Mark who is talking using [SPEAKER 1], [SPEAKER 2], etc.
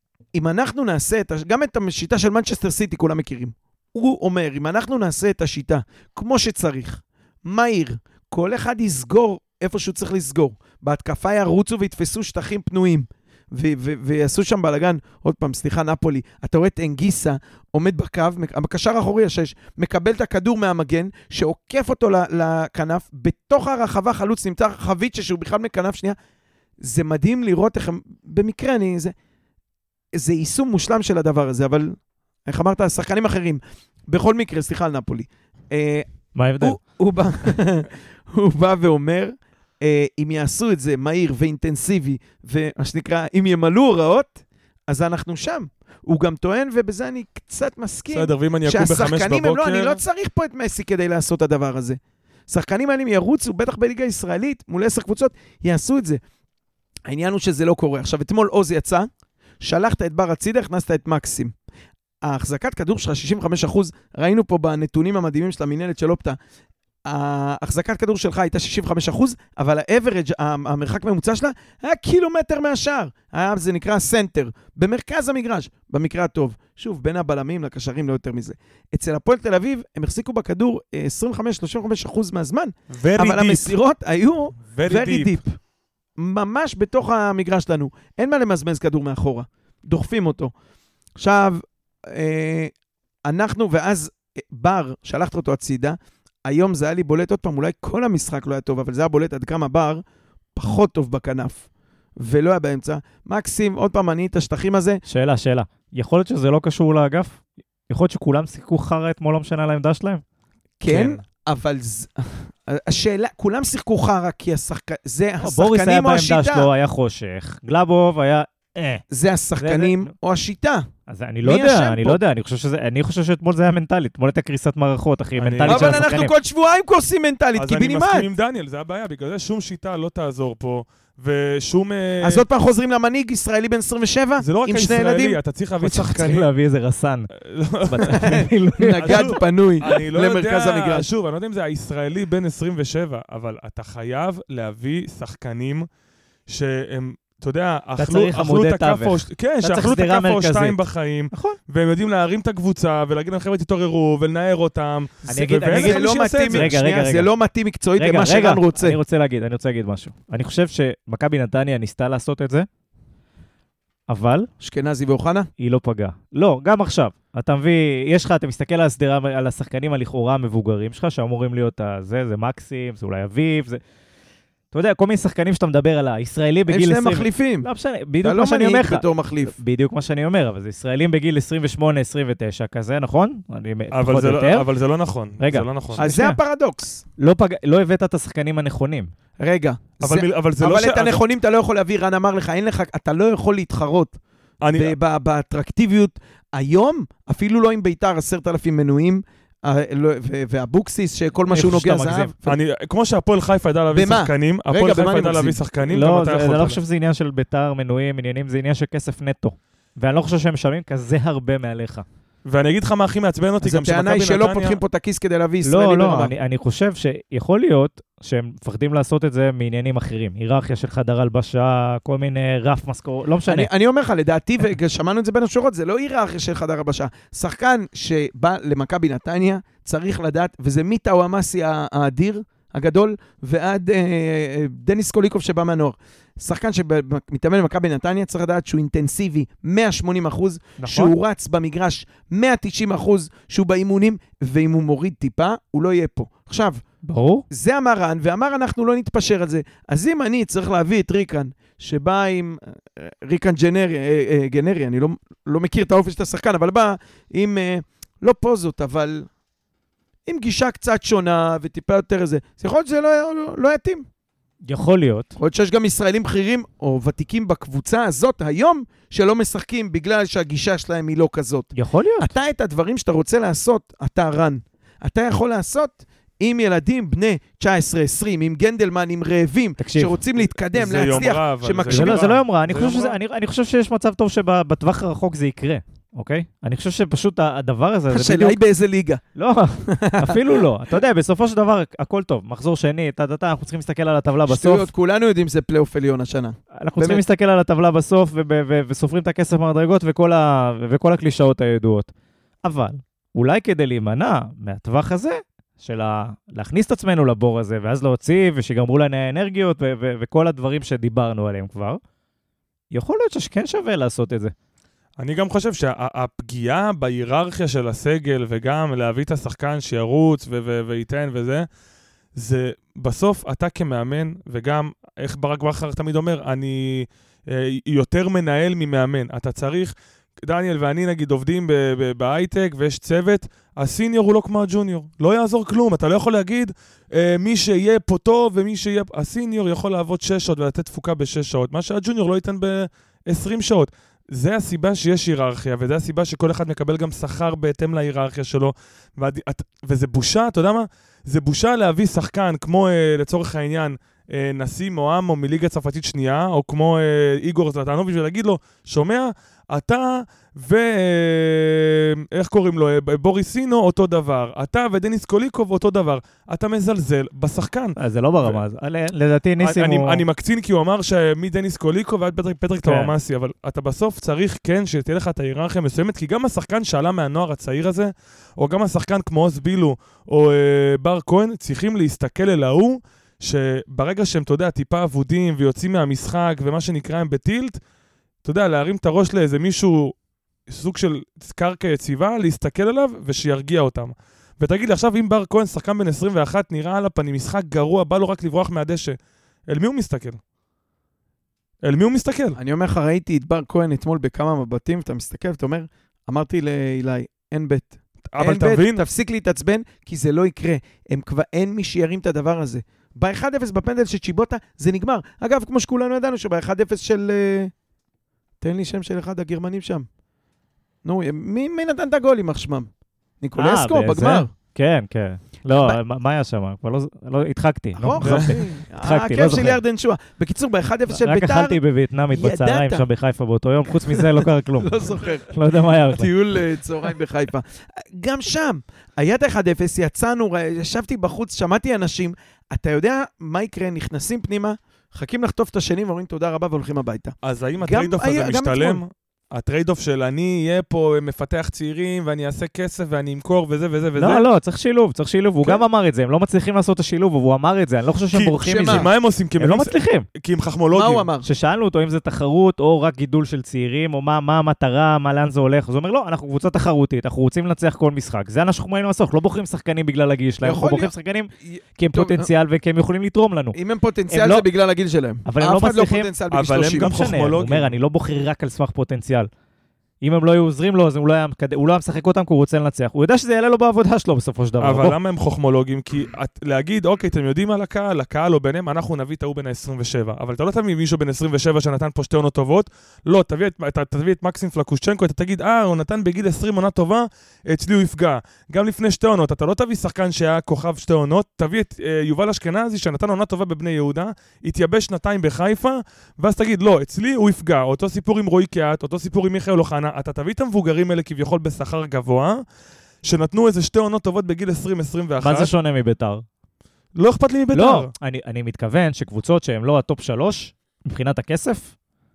[SPEAKER 1] אם אנחנו נעשה את, הש- גם את השיטה של מנצ'סטר סיטי כולם מכירים. הוא אומר, אם אנחנו נעשה את השיטה כמו שצריך, מהיר, כל אחד יסגור איפה שהוא צריך לסגור. בהתקפה ירוצו ויתפסו שטחים פנויים. ו- ו- ויעשו שם בלאגן, עוד פעם, סליחה, נפולי, אתה רואה את אנגיסה עומד בקו, בקשר האחורי השש, מקבל את הכדור מהמגן, שעוקף אותו לכנף, בתוך הרחבה חלוץ נמצא חביצ'ה שהוא בכלל מכנף שנייה. זה מדהים לראות איך הם, במקרה אני, זה, זה יישום מושלם של הדבר הזה, אבל איך אמרת, שחקנים אחרים. בכל מקרה, סליחה על נפולי. אה,
[SPEAKER 2] מה ההבדל?
[SPEAKER 1] הוא, הוא, בא, הוא בא ואומר, אם יעשו את זה מהיר ואינטנסיבי, ומה שנקרא, אם ימלאו הוראות, אז אנחנו שם. הוא גם טוען, ובזה אני קצת מסכים,
[SPEAKER 3] בסדר, ואם אני אקום בחמש
[SPEAKER 1] שהשחקנים הם לא, אני
[SPEAKER 3] בבוקר...
[SPEAKER 1] לא צריך פה את מסי כדי לעשות את הדבר הזה. שחקנים האלה ירוצו, בטח בליגה הישראלית, מול עשר קבוצות, יעשו את זה. העניין הוא שזה לא קורה. עכשיו, אתמול עוז יצא, שלחת את בר הצידה, הכנסת את מקסים. ההחזקת כדור שלך 65 אחוז, ראינו פה בנתונים המדהימים של המינהלת של אופטה, ההחזקת כדור שלך הייתה 65 אחוז, אבל האברג', המרחק ממוצע שלה, היה קילומטר מהשאר. היה, זה נקרא סנטר, במרכז המגרש, במקרה הטוב. שוב, בין הבלמים לקשרים, לא יותר מזה. אצל הפועל תל אביב, הם החזיקו בכדור אה, 25-35 אחוז מהזמן,
[SPEAKER 3] Very
[SPEAKER 1] אבל
[SPEAKER 3] deep,
[SPEAKER 1] המסירות היו
[SPEAKER 3] very
[SPEAKER 1] very
[SPEAKER 3] deep.
[SPEAKER 1] deep. ממש בתוך המגרש שלנו. אין מה למזמז כדור מאחורה. דוחפים אותו. עכשיו, אה, אנחנו, ואז אה, בר, שלחת אותו הצידה, היום זה היה לי בולט עוד פעם, אולי כל המשחק לא היה טוב, אבל זה היה בולט עד כמה בר פחות טוב בכנף, ולא היה באמצע. מקסים, עוד פעם, אני את השטחים הזה,
[SPEAKER 2] שאלה, שאלה. יכול להיות שזה לא קשור לאגף? יכול להיות שכולם שיחקו חרא אתמול, לא משנה על העמדה שלהם?
[SPEAKER 1] כן, אבל ז... השאלה, כולם שיחקו חרא כי השחק... זה
[SPEAKER 2] בוריס היה
[SPEAKER 1] השחקנים או
[SPEAKER 2] בעמדה
[SPEAKER 1] השיטה.
[SPEAKER 2] שלו, היה חושך. גלאבוב היה... אה.
[SPEAKER 1] זה השחקנים או השיטה.
[SPEAKER 2] אז אני לא יודע, אני? לא יודע, אני חושב שזה, אני חושב שאתמול זה היה מנטלית, אתמול הייתה קריסת מערכות, אחי, מנטלית של
[SPEAKER 1] אבל אנחנו
[SPEAKER 2] השחקנים.
[SPEAKER 1] כל שבועיים קורסים מנטלית,
[SPEAKER 3] אז אני. מסכים עם דניאל, זה הבעיה, בגלל זה שום שיטה לא תעזור פה, ושום... אה,
[SPEAKER 1] אז עוד פעם חוזרים למנהיג ישראלי בן 27,
[SPEAKER 3] זה לא רק הישראלי,
[SPEAKER 1] ילדים,
[SPEAKER 3] אתה צריך להביא
[SPEAKER 2] צריך
[SPEAKER 3] שחקנים.
[SPEAKER 2] להביא איזה רסן.
[SPEAKER 3] לא,
[SPEAKER 1] נגד
[SPEAKER 3] שוב,
[SPEAKER 1] פנוי
[SPEAKER 3] אני לא
[SPEAKER 1] למרכז המגרש.
[SPEAKER 3] שוב, אני לא יודע אם זה הישראלי בן 27, אבל אתה חייב להביא שחקנים שהם, אתה יודע, אכלו אכלו את הכאפה או... כן, שאכלו את
[SPEAKER 2] שדרה
[SPEAKER 3] הכאפה או
[SPEAKER 2] מרכזית.
[SPEAKER 3] שתיים בחיים,
[SPEAKER 2] נכון.
[SPEAKER 3] והם יודעים להרים את הקבוצה ולהגיד להם, חבר'ה, תתעוררו ולנער אותם.
[SPEAKER 2] אני אגיד, אני
[SPEAKER 3] ואיזה
[SPEAKER 2] אגיד,
[SPEAKER 1] זה לא מתאים,
[SPEAKER 3] זה?
[SPEAKER 2] רגע, רגע,
[SPEAKER 1] זה. לא מתאים מקצועית למה שרן רוצה.
[SPEAKER 2] אני רוצה להגיד, אני רוצה להגיד משהו. אני חושב שמכבי נתניה ניסתה לעשות את זה, אבל
[SPEAKER 1] אשכנזי ואוחנה?
[SPEAKER 2] היא לא פגעה. לא, גם עכשיו. אתה מביא, יש לך, אתה מסתכל על השחקנים הלכאורה המבוגרים שלך, שאמורים להיות הזה, זה מקסים, זה אולי אביב, זה... אתה יודע, כל מיני שחקנים שאתה מדבר על הישראלי
[SPEAKER 1] הם
[SPEAKER 2] בגיל
[SPEAKER 1] שניהם
[SPEAKER 2] 20...
[SPEAKER 1] מחליפים.
[SPEAKER 2] לא משנה,
[SPEAKER 1] אתה
[SPEAKER 2] בדיוק
[SPEAKER 1] לא
[SPEAKER 2] מה שאני אומר
[SPEAKER 1] מנהיג
[SPEAKER 2] לך.
[SPEAKER 1] בתור מחליף.
[SPEAKER 2] בדיוק מה שאני אומר, אבל זה ישראלים בגיל 28-29 כזה, נכון?
[SPEAKER 3] אבל זה לא-. אבל זה לא נכון.
[SPEAKER 2] רגע.
[SPEAKER 3] זה לא נכון.
[SPEAKER 1] אז זה. הפרדוקס.
[SPEAKER 2] לא, פג... לא הבאת את השחקנים הנכונים.
[SPEAKER 1] רגע,
[SPEAKER 3] אבל
[SPEAKER 1] זה-
[SPEAKER 3] מ- אבל זה לא
[SPEAKER 1] אבל
[SPEAKER 3] ש...
[SPEAKER 1] את הנכונים אתה לא יכול להביא, רן אמר לך, אין לך, אתה לא יכול להתחרות
[SPEAKER 3] אני-
[SPEAKER 1] באטרקטיביות. היום, אפילו לא עם ביתר עשרת אלפים מנויים, לא- ו- ואבוקסיס, שכל מה שהוא נוגע זהב.
[SPEAKER 3] כמו שהפועל חיפה ידע להביא? שחקנים, הפועל חיפה ידע להביא? שחקנים,
[SPEAKER 2] לא,
[SPEAKER 3] גם אתה יכול
[SPEAKER 2] אני לא. חושב שזה עניין של ביתר, מנויים, עניינים, זה עניין של כסף נטו. ואני לא חושב שהם משלמים כזה הרבה מעליך.
[SPEAKER 3] ואני אגיד לך מה הכי מעצבן אותי,
[SPEAKER 1] אז
[SPEAKER 3] גם
[SPEAKER 1] הטענה
[SPEAKER 3] שמכבי
[SPEAKER 1] היא שלא
[SPEAKER 3] נתניה...
[SPEAKER 1] פותחים פה את הכיס כדי להביא ישראלי
[SPEAKER 2] לא, לא,
[SPEAKER 1] ברמה.
[SPEAKER 2] אני, אני חושב שיכול להיות שהם מפחדים לעשות את זה מעניינים אחרים. היררכיה של חדר הלבשה, כל מיני רף משכורות, לא משנה.
[SPEAKER 1] אני, אני אומר לך, לדעתי, ושמענו את זה בין השורות, זה לא היררכיה של חדר הבשה. שחקן שבא למכבי נתניה, צריך לדעת, וזה מטאוואמאסי האדיר, הגדול, ועד אה, אה, דניס קוליקוב שבא מהנוער. שחקן שמתאמן במכבי נתניה, צריך לדעת שהוא אינטנסיבי 180 אחוז,
[SPEAKER 2] נכון?
[SPEAKER 1] שהוא רץ במגרש 190 אחוז, שהוא באימונים, ואם הוא מוריד טיפה, הוא לא יהיה פה. עכשיו,
[SPEAKER 2] ברור.
[SPEAKER 1] זה אמר רן, ואמר אנחנו לא נתפשר על זה. אז אם אני צריך להביא את ריקן, שבא עם... אה, ריקן ג'נרי, אה, אה, גנרי, אני לא, לא מכיר את האופי של השחקן, אבל בא עם... אה, לא פוזות, אבל עם גישה קצת שונה וטיפה יותר איזה. אז יכול להיות שזה לא, לא, לא יתאים.
[SPEAKER 2] יכול להיות.
[SPEAKER 1] יכול להיות שיש גם ישראלים בכירים או ותיקים בקבוצה הזאת היום, שלא משחקים בגלל שהגישה שלהם היא לא כזאת.
[SPEAKER 2] יכול להיות.
[SPEAKER 1] אתה את הדברים שאתה רוצה לעשות, אתה רן. אתה יכול לעשות עם ילדים בני 19-20, עם גנדלמן, עם רעבים,
[SPEAKER 2] תקשיב,
[SPEAKER 1] שרוצים להתקדם,
[SPEAKER 3] זה
[SPEAKER 1] להצליח. שמקשיבים-
[SPEAKER 2] זה לא, זה לא יומרה, אני
[SPEAKER 3] זה
[SPEAKER 2] חושב, שזה. אני, אני חושב שיש מצב טוב שבטווח הרחוק זה יקרה. אוקיי? אני חושב שפשוט הדבר הזה, זה
[SPEAKER 1] השאלה. היא באיזה ליגה.
[SPEAKER 2] לא, אפילו לא. אתה יודע, בסופו של דבר, הכל טוב. מחזור שני, טה-טה-טה, אנחנו צריכים להסתכל על הטבלה בסוף.
[SPEAKER 1] שטויות, כולנו יודעים שזה פלייאוף עליון השנה.
[SPEAKER 2] אנחנו צריכים. להסתכל על הטבלה בסוף, וסופרים את הכסף במדרגות וכל, הקלישאות הידועות. אבל, אולי כדי להימנע מהטווח הזה, של להכניס את עצמנו לבור הזה, ואז להוציא, ושיגמרו לנו האנרגיות, וכל הדברים שדיברנו עליהם כבר, יכול להיות שכן שווה לעשות את זה.
[SPEAKER 3] אני גם חושב שהפגיעה בהיררכיה של הסגל, וגם להביא את השחקן שירוץ ו- ו- וייתן וזה, זה בסוף אתה כמאמן, וגם, איך ברק בכר תמיד אומר, אני אה, יותר מנהל ממאמן. אתה צריך, דניאל ואני נגיד עובדים בהייטק ויש צוות, הסיניור הוא לא כמו הג'וניור. לא יעזור כלום, אתה לא יכול להגיד, אה, מי שיהיה פה טוב ומי שיהיה... הסיניור יכול לעבוד 6 שעות ולתת תפוקה ב-6 שעות, מה שהג'וניור לא ייתן ב-20 שעות. זה הסיבה שיש היררכיה, וזה הסיבה שכל אחד מקבל גם שכר בהתאם להיררכיה שלו. ועד, את, וזה בושה, אתה יודע מה? זה בושה להביא שחקן כמו, אה, לצורך העניין, אה, נשיא מועמו מליגה צרפתית שנייה, או כמו אה, איגור זלטנוביץ', ולהגיד לו, שומע, אתה ו... אה, איך קוראים לו? אה, בוריס סינו, אותו דבר. אתה ודניס קוליקוב, אותו דבר. אתה מזלזל בשחקן.
[SPEAKER 2] אז זה לא ברמה הזאת. לדעתי ניסים
[SPEAKER 3] אני,
[SPEAKER 2] הוא...
[SPEAKER 3] אני מקצין כי הוא אמר שמדניס קוליקו ועד פטריק,
[SPEAKER 2] כן.
[SPEAKER 3] טאומאסי, אבל אתה בסוף צריך כן שתהיה לך את ההיררכיה המסוימת, כי גם השחקן שעלה מהנוער הצעיר הזה, או גם השחקן כמו עוז בילו או אה, בר כהן, צריכים להסתכל אל ההוא, שברגע שהם, אתה יודע, טיפה אבודים ויוצאים מהמשחק ומה שנקרא הם בטילט, אתה יודע, להרים את הראש לאיזה מישהו, סוג של קרקע יציבה, להסתכל עליו ושירגיע אותם. ותגיד לי, עכשיו אם בר כהן, שחקן בן 21, נראה על הפנים, משחק גרוע, בא לו רק לברוח מהדשא. אל מי הוא מסתכל? אל מי הוא מסתכל?
[SPEAKER 1] אני אומר לך, ראיתי את בר כהן אתמול בכמה מבטים, ואתה מסתכל ואתה אומר, אמרתי לאילי, אין בית.
[SPEAKER 3] אבל
[SPEAKER 1] אין בית,
[SPEAKER 3] תבין,
[SPEAKER 1] תפסיק להתעצבן, כי זה לא יקרה. הם כבר, אין מי שירים את הדבר הזה. ב-1-0 בפנדל של צ'יבוטה, זה נגמר. אגב, כמו שכולנו ידענו, שב-1-0 של... אה, תן לי שם של אחד הגרמנים שם. נו, מי, מי נתן את הגול, יימח שמם? ניקולסקו,
[SPEAKER 2] אה?
[SPEAKER 1] בגמר.
[SPEAKER 2] כן, כן. לא, מה היה שם? כבר לא... לא, הדחקתי. לא-
[SPEAKER 1] ארוך,
[SPEAKER 2] לא-
[SPEAKER 1] אחי.
[SPEAKER 2] הדחקתי, לא
[SPEAKER 1] הכיף של
[SPEAKER 2] זוכר.
[SPEAKER 1] ירדן שואה. בקיצור, ב-1-0 של
[SPEAKER 2] רק
[SPEAKER 1] ביתר,
[SPEAKER 2] אכלתי בווייטנאמית. בצהריים שם בחיפה באותו יום, חוץ מזה לא קרה כלום.
[SPEAKER 1] לא זוכר.
[SPEAKER 2] לא יודע מה היה.
[SPEAKER 1] טיול אה, צהריים בחיפה. גם שם, היה את ה-1-0, יצאנו, ישבתי בחוץ, שמעתי אנשים, אתה יודע מה יקרה, נכנסים פנימה, מחכים לחטוף את השני ואומרים תודה רבה והולכים הביתה.
[SPEAKER 3] אז האם הטרייד-אוף הזה משתלם?
[SPEAKER 1] אתמול.
[SPEAKER 3] הטרייד-אוף של אני אהיה פה מפתח צעירים ואני אעשה כסף ואני אמכור וזה וזה וזה?
[SPEAKER 2] לא, לא, צריך שילוב, צריך שילוב. הוא
[SPEAKER 3] כן.
[SPEAKER 2] גם אמר את זה, הם לא מצליחים לעשות את השילוב, והוא אמר את זה, אני לא חושב שהם בורחים? מזה.
[SPEAKER 3] מה הם עושים?
[SPEAKER 2] הם לא מצליחים.
[SPEAKER 3] כי הם
[SPEAKER 1] מה
[SPEAKER 3] חכמולוגים.
[SPEAKER 1] הוא אמר?
[SPEAKER 2] כששאלנו אותו אם זה תחרות או רק גידול של צעירים, או מה, מה המטרה, מה, לאן זה הולך, אז הוא אומר, לא, אנחנו קבוצה תחרותית, אנחנו רוצים לנצח כל משחק. זה אנחנו באים לעשות, לא בוחרים שחקנים בגלל הגיל שלהם, אנחנו בוחרים. שחקנים כי הם פוטנציאל וכי הם יכולים לתרום לנו.
[SPEAKER 1] אם הם פוטנציאל
[SPEAKER 2] לא-
[SPEAKER 1] זה בגלל הגיל שלהם.
[SPEAKER 2] אבל הם לא
[SPEAKER 1] אף אחד לא
[SPEAKER 2] מצליחים-
[SPEAKER 1] פוטנציאל בגיל
[SPEAKER 3] אבל הם
[SPEAKER 1] 30.
[SPEAKER 3] גם
[SPEAKER 2] משנה, הוא. אומר, אני לא בוחר רק על סמך פוטנציאל. אם הם לא היו עוזרים לו, אז הוא לא היה, מקד- הוא לא היה משחק אותם כי הוא רוצה לנצח. הוא יודע שזה יעלה לו בעבודה שלו בסופו של דבר.
[SPEAKER 3] אבל
[SPEAKER 2] בוא.
[SPEAKER 3] למה הם חוכמולוגים? כי את, להגיד, אוקיי, אתם יודעים על הקהל, הקהל או ביניהם, אנחנו נביא את ההוא בן ה-27. אבל אתה לא תביא מישהו בן 27 שנתן פה שתי עונות טובות, לא, תביא את, אתה, תביא את מקסים פלקושצ'נקו, אתה תגיד, אה, הוא נתן בגיל 20 עונה טובה, אצלי הוא יפגע. גם לפני שתי עונות, אתה לא תביא שחקן שהיה כוכב שתי עונות, תביא את אה, יובל אשכנזי שנתן עונה טובה בבני יהודה, התייבש שנתיים בחיפה, ואז תגיד, לא, אצלי הוא יפגע. אותו סיפור עם רועי קיאט, אותו סיפור עם מיכאל אוחנה, אתה תביא את המבוגרים האלה כביכול בשכר גבוה, שנתנו איזה שתי עונות טובות בגיל 20-21.
[SPEAKER 2] מה זה שונה מביתר?
[SPEAKER 3] לא אכפת לי מביתר.
[SPEAKER 2] לא, אני, אני מתכוון שקבוצות שהן לא הטופ שלוש, מבחינת הכסף,